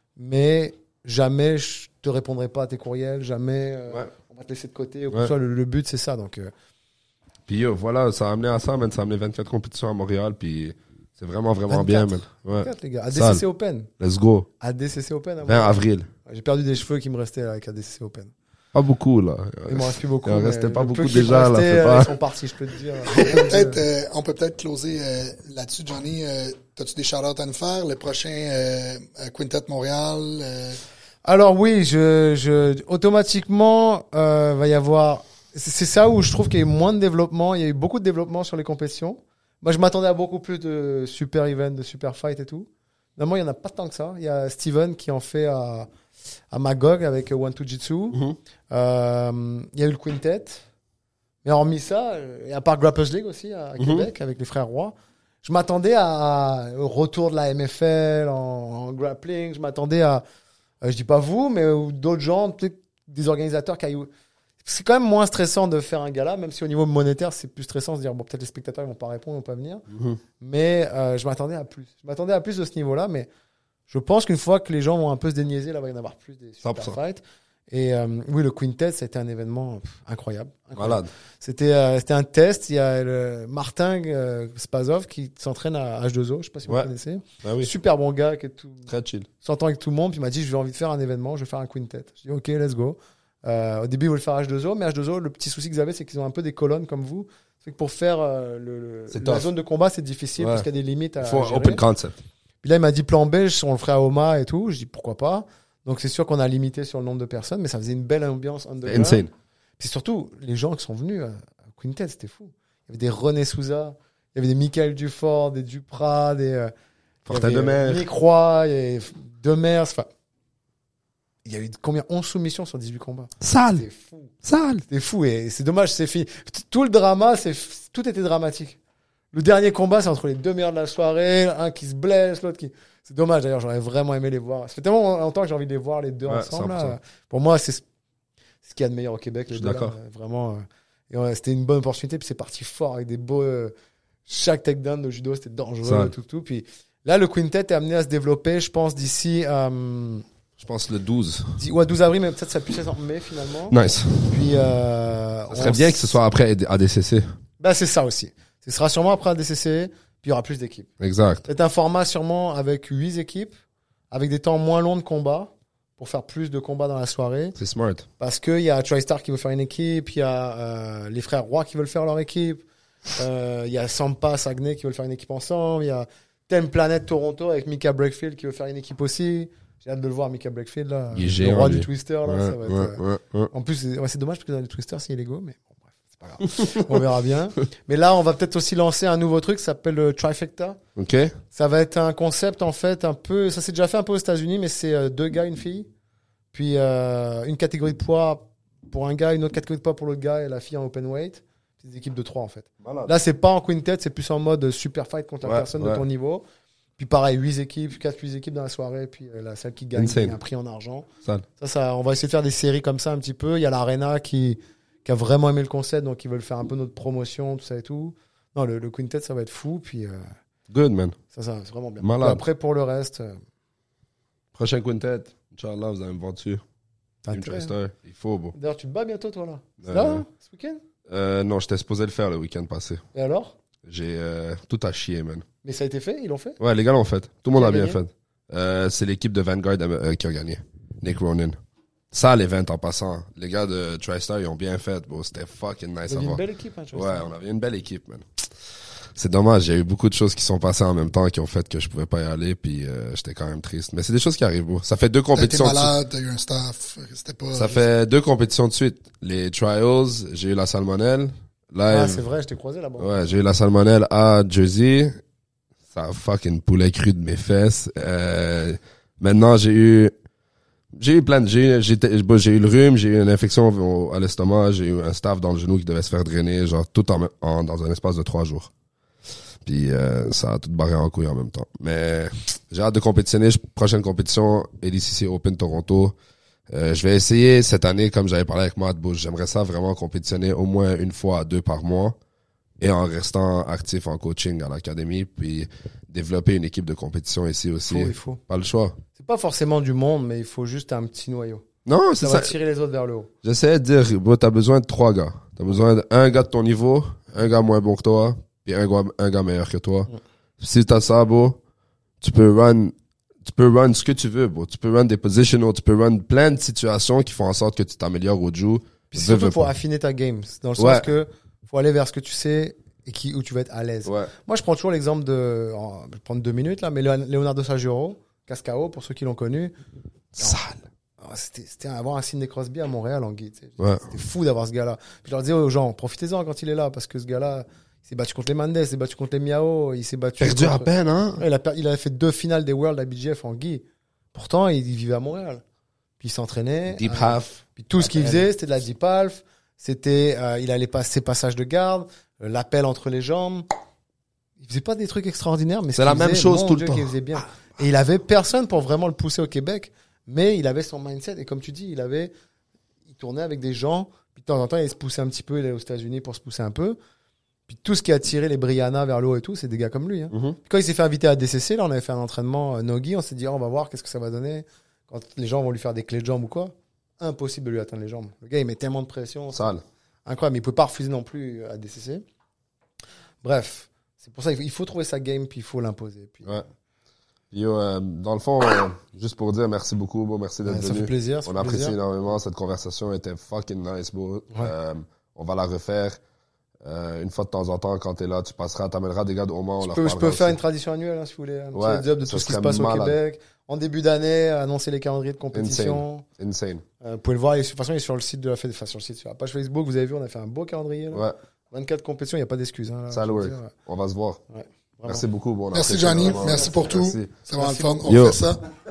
Mais jamais je te répondrai pas à tes courriels, jamais euh, Ouais. On va te laisser de côté. ou Ouais. soit. Le, le but, c'est ça. Donc, euh, Puis yo, voilà, ça a amené à ça, man. Ça a amené 24 compétitions à Montréal, puis c'est vraiment, vraiment 24. bien, man. Ouais. regarde, les gars, Sale. ADCC Open. Let's go. ADCC Open. à 20 moi. avril. J'ai perdu des cheveux qui me restaient là, avec ADCC Open. Pas beaucoup, là. Il m'en reste plus beaucoup. Il en restait pas beaucoup déjà, là, restait, euh, pas. Ils sont partis, je peux te dire. Peut-être, euh, on peut peut-être closer euh, là-dessus, Johnny. Euh, T'as-tu des shout-outs à nous faire? Le prochain euh, euh, Quintet Montréal. Alors oui, je, je automatiquement euh, va y avoir. C'est ça où je trouve qu'il y a eu moins de développement. Il y a eu beaucoup de développement sur les compétitions. Moi, je m'attendais à beaucoup plus de super events, de super fight et tout. Normalement, il y en a pas tant que ça. Il y a Steven qui en fait à, à Magog avec One Two Jitsu. Mhm. Euh, il y a eu le Quintet. Mais hormis ça, euh, et à part Grappers League aussi à, à Mhm. Québec avec les frères Roy, je m'attendais à, au retour de la MFL en, en grappling. Je m'attendais à, euh, je dis pas vous, mais ou d'autres gens, peut-être des organisateurs qui aillent- C'est quand même moins stressant de faire un gala, même si au niveau monétaire, c'est plus stressant de se dire, bon, peut-être les spectateurs ils vont pas répondre, ils vont pas venir. Mhm. Mais euh, je m'attendais à plus. Je m'attendais à plus de ce niveau-là, mais je pense qu'une fois que les gens vont un peu se déniaiser, là, il va y en avoir plus des super 100%. fights. Et euh, oui, le Quintet, c'était un événement pff, incroyable. incroyable. Malade. C'était euh, c'était un test. Il y a le Martin euh, Spazov qui s'entraîne à H2O. Je sais pas si vous Ouais. connaissez. Ah oui. Super bon gars qui est tout Très chill. s'entend avec tout le monde. Puis il m'a dit j'ai envie de faire un événement. Je vais faire un quintet. Je dis ok, let's go. Euh, au début, ils voulaient faire H2O, mais H2O, le petit souci qu'ils avaient, c'est qu'ils ont un peu des colonnes comme vous. C'est que pour faire le, la tough. zone de combat, c'est difficile Ouais. parce qu'il y a des limites à, Il faut gérer. open concept. Puis là, il m'a dit plan B, on le ferait à Oma et tout. Je dis pourquoi pas. Donc c'est sûr qu'on a limité sur le nombre de personnes, mais ça faisait une belle ambiance underground. Insane. Puis surtout, les gens qui sont venus à Quintet, c'était fou. Il y avait des René Souza, il y avait des Michael Dufort, des Duprat, des. euh, Fortin avait, de mer. euh, Nick Roy, il y avait Demers. Enfin, il y a eu combien 11 soumissions sur 18 combats. Sale. C'était fou. Sale. C'était fou et c'est dommage, c'est fini. Tout le drama, c'est tout était dramatique. Le dernier combat, c'est entre les deux meilleurs de la soirée, un qui se blesse, l'autre qui. C'est dommage d'ailleurs, j'aurais vraiment aimé les voir. Ça fait tellement longtemps que j'ai envie de les voir les deux Ouais, ensemble. 100%. là. Pour moi, c'est ce qu'il y a de meilleur au Québec. Je les suis deux, là. d'accord. Vraiment. euh, c'était une bonne opportunité. Puis c'est parti fort avec des beaux. euh, chaque takedown de judo, c'était dangereux, tout, tout. Puis là, le quintet est amené à se développer, je pense, d'ici. euh, Je pense le 12. d'i- ouais, 12 avril, mais peut-être ça puisse être en mai finalement. Nice. Puis. Euh, Ça serait bien que ce soit après ADCC. bah, c'est ça aussi. Ce sera sûrement après un DCC, puis il y aura plus d'équipes. Exact. C'est un format sûrement avec 8 équipes, avec des temps moins longs de combat, pour faire plus de combats dans la soirée. C'est smart. Parce qu'il y a TriStar qui veut faire une équipe, il y a euh, les frères Roy qui veulent faire leur équipe, euh, il y a Sampa Saguenay qui veulent faire une équipe ensemble, il y a Thème Planet Toronto avec Mika Breakfield qui veut faire une équipe aussi. J'ai hâte de le voir, Mika Breakfield, là. Il est le géant, roi lui. du Twister, là. Ouais, ça va être, euh, ouais, ouais, ouais. en plus, c'est dommage parce que dans les Twister, c'est illégaux, mais pas grave. on verra bien. Mais là, on va peut-être aussi lancer un nouveau truc qui s'appelle le Trifecta. Ok. Ça va être un concept, en fait, un peu. Ça s'est déjà fait un peu aux États-Unis, mais c'est euh, deux gars, une fille. Puis euh, une catégorie de poids pour un gars, une autre catégorie de poids pour l'autre gars et la fille en open weight. C'est des équipes de trois, en fait. Là, c'est pas en quintet, c'est plus en mode super fight contre la Ouais, personne de ouais. ton niveau. Puis pareil, 8 équipes, 4 8 équipes dans la soirée, puis euh, la celle qui gagne un prix en argent. Sale. Ça, ça, on va essayer de faire des séries comme ça un petit peu. Il y a l'Arena qui, qui a vraiment aimé le concept, donc ils veulent faire un peu notre promotion, tout ça et tout. Non, le, le quintet, ça va être fou, puis euh, Good, man. ça, ça c'est vraiment bien. Malade. Après, pour le reste, euh, Prochain quintet. Inch'Allah, vous allez me voir dessus. t'as Team intérêt, hein. Il faut, bro. D'ailleurs, tu te bats bientôt, toi, là C'est Euh, là, ce week-end? Euh, non, j'étais supposé le faire le week-end passé. Et alors? J'ai euh, tout à chier, man. Mais ça a été fait Ils l'ont fait? Ouais, les gars l'ont fait. Tout le monde Qui a a bien gagné? fait. Euh, c'est l'équipe de Vanguard euh, qui a gagné. Nick Ronin. Ça, l'event en passant. Les gars de TriStar, ils ont bien fait, bro. C'était fucking nice à avez une voir. belle équipe, hein, tu vois Ouais, on avait une belle équipe, man. C'est dommage, il y a eu beaucoup de choses qui sont passées en même temps qui ont fait que je pouvais pas y aller, puis euh, j'étais quand même triste. Mais c'est des choses qui arrivent, bro. Ça fait deux T'as compétitions de suite. malade, t'as eu un staff. C'était pas. Ça fait deux compétitions de suite. Les trials, j'ai eu la salmonelle. Là, Ah, c'est vrai, je t'ai croisé là-bas. Ouais, j'ai eu la salmonelle à Jersey. Ça a fucking poulet cru de mes fesses. Euh, maintenant, j'ai eu, j'ai eu plein de, j'ai, j'ai, eu le rhume, j'ai eu une infection au- à l'estomac, j'ai eu un staff dans le genou qui devait se faire drainer, genre tout en, en- dans un espace de trois jours. Puis euh, ça a tout barré en couille en même temps. Mais j'ai hâte de compétitionner. Prochaine compétition, ADCC Open Toronto. Euh, je vais essayer cette année, comme j'avais parlé avec Matt Bush, j'aimerais ça vraiment compétitionner au moins une fois à deux par mois et en restant actif en coaching à l'académie, puis développer une équipe de compétition ici aussi. Il faut, il faut. Pas le choix. C'est pas forcément du monde, mais il faut juste un petit noyau. Non, c'est Ça ça. va tirer les autres vers le haut. J'essaie de dire, bro, t'as besoin de trois gars. T'as besoin d'un gars de ton niveau, un gars moins bon que toi, puis un gars, un gars meilleur que toi. Ouais. Si t'as ça, bro, tu peux run, tu peux run ce que tu veux, bro. Tu peux run des positionals, tu peux run plein de situations qui font en sorte que tu t'améliores au Joe. Puis surtout veux pour pas. affiner ta game. Dans le Ouais. sens que faut aller vers ce que tu sais et qui, où tu vas être à l'aise. Ouais. Moi, je prends toujours l'exemple de. Je vais prendre deux minutes là, mais Leon- Leonardo Sagiro, Cascao, pour ceux qui l'ont connu. Sale. Ah, C'était avoir un Sidney Crosby à Montréal en guide. Ouais. C'était fou d'avoir ce gars-là. Puis je leur disais aux gens, profitez-en quand il est là, parce que ce gars-là, il s'est battu contre les Mendes, il s'est battu contre les Miao, il s'est battu. Perdu à contre- peine, hein? Il, a, per- il a fait deux finales des World IBJF en Guy. Pourtant, il, vivait à Montréal. Puis il s'entraînait. Deep half. Puis tout ce qu'il faisait, c'était de la deep half. C'était, euh, il allait passer passages de garde, euh, l'appel entre les jambes. Il faisait pas des trucs extraordinaires, mais ce C'est la même faisait, chose tout le temps. faisait bien. Et il avait personne pour vraiment le pousser au Québec, mais il avait son mindset. Et comme tu dis, il avait, il tournait avec des gens. Puis de temps en temps, il se poussait un petit peu. Il allait aux États-Unis pour se pousser un peu. Puis tout ce qui a tiré les Brianna vers le haut et tout, c'est des gars comme lui. Hein. Mhm. Quand il s'est fait inviter à DCC, là, on avait fait un entraînement euh, Nogi, on s'est dit, oh, on va voir qu'est-ce que ça va donner quand les gens vont lui faire des clés de jambes ou quoi. Impossible de lui atteindre les jambes. Le gars, il met tellement de pression. Sale. Incroyable. Il ne pouvait pas refuser non plus à DCC. Bref, c'est pour ça qu'il faut, il faut trouver sa game, puis il faut l'imposer. Puis, Ouais. Yo, euh, dans le fond, euh, juste pour dire merci beaucoup, bro. Merci d'être euh, ça venu. fait plaisir. ça On fait apprécie plaisir. énormément. Cette conversation était fucking nice, bro. Euh, on va la refaire. Une fois de temps en temps, quand t'es là, tu passeras, t'amèneras des gars de Oman. on Je leur peux, je peux faire aussi. une tradition annuelle, hein, si vous voulez. Un Ouais, petit job de tout ce qui se passe au. Québec. En début d'année, annoncer les calendriers de compétition. Insane. Euh, vous pouvez le voir. il est- De toute façon, il est sur le site de la Fédération, sur le site, sur la page Facebook. Vous avez vu, on a fait un beau calendrier. Là. Ouais, 24 compétitions, il n'y a pas d'excuses. Hein, là, Ça je veux work. dire, ouais. on va se voir. Merci beaucoup, Merci, Johnny. Merci pour tout. Merci. C'est vraiment le fun. On Yo. fait ça.